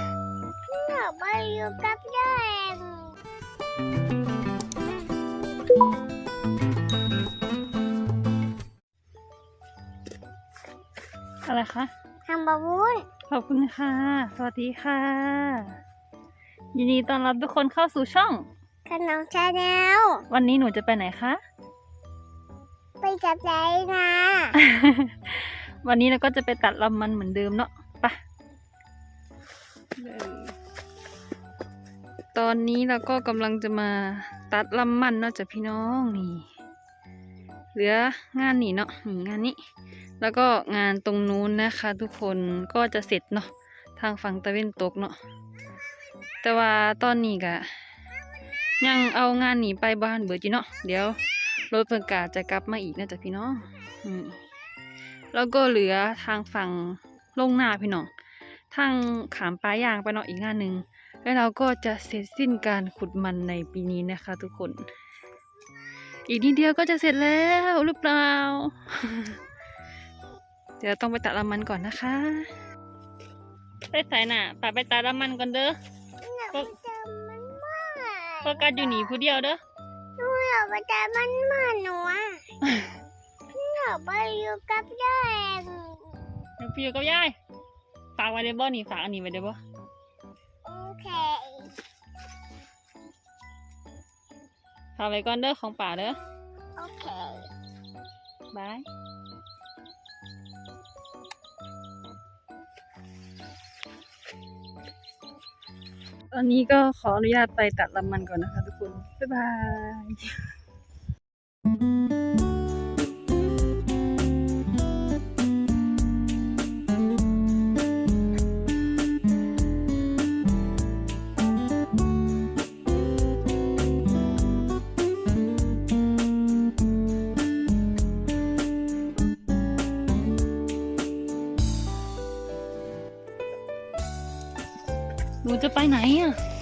นูกับเองอะไรคะทำบะวุ้นขอบคุณค่ะ สวัสดีค่ะ ยินดีต้อนรับทุกคนเข้าสู่ช่อง ขนมชาแนลวันนี้หนูจะไปไหนคะ ไปจับใจนะ วันนี้เราก็จะไปตัดลำมันเหมือนเดิมเนาะ ตอนนี้เราก็กำลังจะมาตัดลำมันเนาะจ้ะพี่น้องนี่ เหลืองานนี่เนาะนี่งานนี้ แล้วก็งานตรงนู้นนะคะ ทุกคนก็จะเสร็จเนาะทางฝั่งตะเวนตกเนาะแต่ว่าตอนนี้กะยังเอางานหนีไปบ้านเบิดจีเนาะเดี๋ยวรถเพิ่งกาจะกลับมาอีกนะจ๊ะพี่น้องแล้วก็เหลือทางฝั่งลงหน้าพี่น้องทางขามปลายางไปเนาะอีกงานหนึ่ง แล้วเราก็จะเสร็จสิ้นการขุดมันในปีนี้นะคะทุกคน อีกนิดเดียวก็จะเสร็จแล้วหรือเปล่า เดี๋ยวต้องไปตัดลำมันก่อนนะคะไปใส่น่ะป่าไปตัดลำมันก่อนเด้ออยากไปจับมันมากโฟกัสอยู่หนีผู้เดียวเด้อหนูอยากไปจับมันมากหนูอะอยากไปอยู่กับยายเดี๋ยวพี่อยู่กับยายฝากไว้ได้บ่นี่ฝากอันนี้ไว้ได้บ่ โอเคฝากไว้ก่อนเด้อของป่าเด้อโอเคบายตอนนี้ก็ขออนุญาตไปตัดลำมันก่อนนะคะทุกคน บ๊ายบาย หนูจะไปไหนอะ